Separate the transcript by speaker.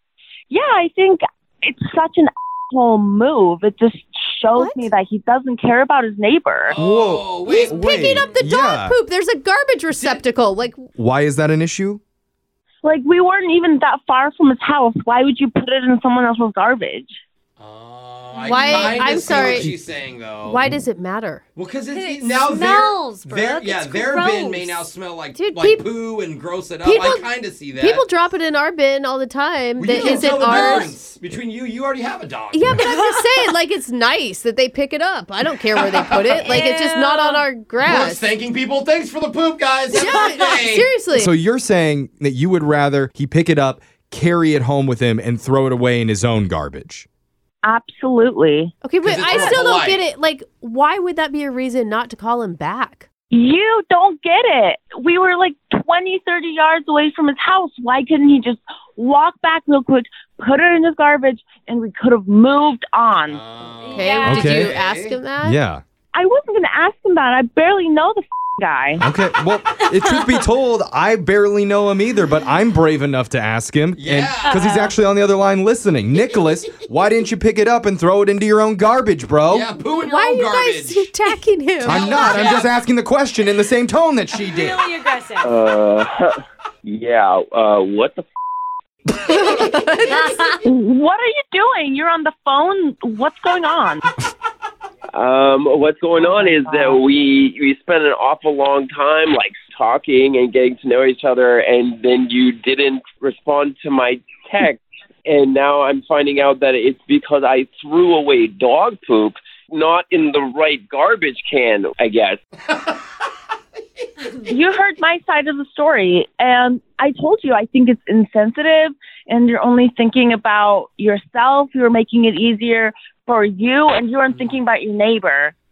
Speaker 1: Yeah, I think it's such an asshole move. It just shows
Speaker 2: What?
Speaker 1: me that he doesn't care about his neighbor.
Speaker 3: Oh, wait.
Speaker 4: He's
Speaker 2: Picking up the dog poop. There's a garbage receptacle. Like,
Speaker 4: Why is that an issue?
Speaker 1: Like we weren't even that far from his house. Why would you put it in someone else's garbage?
Speaker 3: Oh. I
Speaker 2: Why-
Speaker 3: kinda
Speaker 2: I'm
Speaker 3: see
Speaker 2: sorry.
Speaker 3: What she's saying though.
Speaker 2: Why does it matter?
Speaker 3: Well, because
Speaker 5: It
Speaker 3: it's e-, now
Speaker 5: smells,
Speaker 3: their, their
Speaker 5: Brooke.
Speaker 3: yeah,
Speaker 5: It's
Speaker 3: their bin
Speaker 5: gross.
Speaker 3: may now smell like
Speaker 2: Dude,
Speaker 3: like
Speaker 2: peop-
Speaker 3: poo and gross it up.
Speaker 2: people-
Speaker 3: I kind of see that.
Speaker 2: People drop it in our bin all the time.
Speaker 3: Well, you
Speaker 2: that
Speaker 3: can't
Speaker 2: isn't
Speaker 3: tell the
Speaker 2: ours.
Speaker 3: difference between you. You already have a dog.
Speaker 2: Yeah, but I'm just saying, like, it's nice that they pick it up. I don't care where they put it. Like, it's just not on our
Speaker 3: Brooke's
Speaker 2: grass.
Speaker 3: thanking people. Thanks for the poop, guys. Have a good
Speaker 2: Yeah,
Speaker 3: day.
Speaker 2: seriously.
Speaker 4: So you're saying that you would rather he pick it up, carry it home with him, and throw it away in his own garbage.
Speaker 1: Absolutely.
Speaker 2: okay, but
Speaker 3: 'Cause it's
Speaker 2: I
Speaker 3: not
Speaker 2: still don't
Speaker 3: polite.
Speaker 2: get it. Like, why would that be a reason not to call him back?
Speaker 1: You don't get it. We were like 20, 30 yards away from his house. Why couldn't he just walk back real quick, put it in his garbage, and we could have moved on?
Speaker 3: Oh.
Speaker 2: Okay,
Speaker 5: Yeah.
Speaker 2: did you
Speaker 3: Okay.
Speaker 2: ask him that?
Speaker 4: Yeah.
Speaker 1: I wasn't going to ask him that. I barely know the f- guy.
Speaker 4: Okay. Well, it, truth be told, I barely know him either, but I'm brave enough to ask him.
Speaker 3: Yeah.
Speaker 4: Because he's actually on the other line listening. Nicholas, why didn't you pick it up and throw it into your own garbage, bro?
Speaker 3: Yeah, poo in your
Speaker 2: Why are
Speaker 3: own
Speaker 2: you
Speaker 3: garbage.
Speaker 2: guys attacking him?
Speaker 4: I'm not. I'm just asking the question in the same tone that she did.
Speaker 5: Really aggressive.
Speaker 6: Uh, yeah. Uh, what the? F-
Speaker 1: What are you doing? You're on the phone. What's going on?
Speaker 6: um, what's going on is that we we spent an awful long time like talking and getting to know each other, and then you didn't respond to my text, and now I'm finding out that it's because I threw away dog poop, not in the right garbage can, I guess.
Speaker 1: you heard my side of the story, and I told you I think it's insensitive, and you're only thinking about yourself. You're making it easier for you, and you aren't thinking about your neighbor.